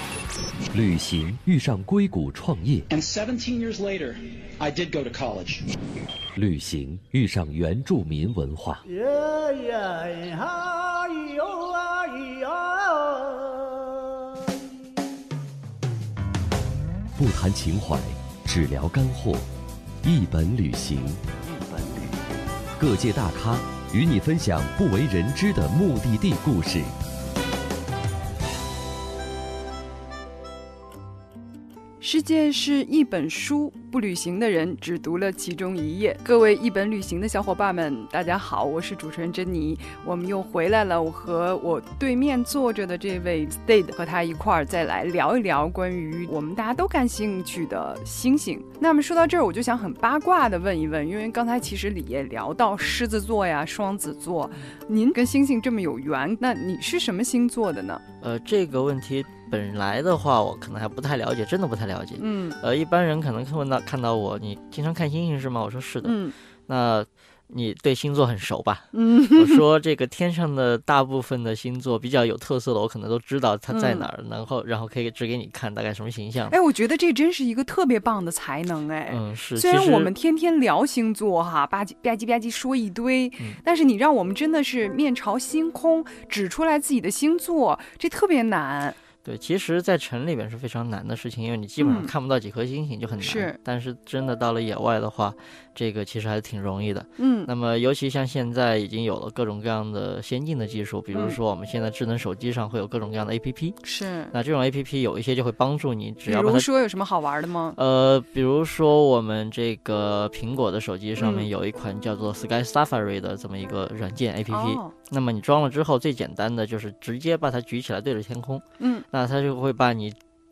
旅行遇上硅谷创业， And 17 years later, I did go to college. 旅行遇上原住民文化，呀呀呀哟啊呀！不谈情怀，只聊干货。一本旅行，各界大咖与你分享不为人知的目的地故事。世界是一本书，不旅行的人只读了其中一页。各位一本旅行的小伙伴们，大家好，我是主持人珍妮，我们又回来了。我和我对面坐着的这位 Stade 和他一块儿再来聊一聊关于我们大家都感兴趣的星星。那么说到这儿，我就想很八卦的问一问，因为刚才其实李也聊到狮子座呀、双子座，您跟星星这么有缘，那你是什么星座的呢？呃，这个问题本来的话，我可能还不太了解，真的不太了解。嗯呃，一般人可能看到看到我，你经常看星星是吗？我说是的。嗯？那你对星座很熟吧嗯 我说这个天上的大部分的星座比较有特色的，我可能都知道它在嗯哪儿，然后然后可以指给你看大概什么形象。哎，我觉得这真是一个特别棒的才能哎。嗯，是。虽其然实我们天天聊星座哈，吧唧吧唧吧唧说一堆，嗯但是你让我们真的是面朝星空指出来自己的星座，这特别难。对，其实，在城里边是非常难的事情，因为你基本上嗯看不到几颗星星就很难。是但是真的到了野外的话，这个其实还挺容易的。嗯那么，尤其像现在已经有了各种各样的先进的技术，比如嗯说我们现在智能手机上会有各种各样的 APP，、是。那这种 APP 有一些就会帮助你，只比要把它如说有什么好玩的吗？呃，比如说我们这个苹果的手机上面嗯有一款叫做 Sky Safari 的这么一个软件 APP，、哦，那么你装了之后，最简单的就是直接把它举起来对着天空，嗯，那它就会把你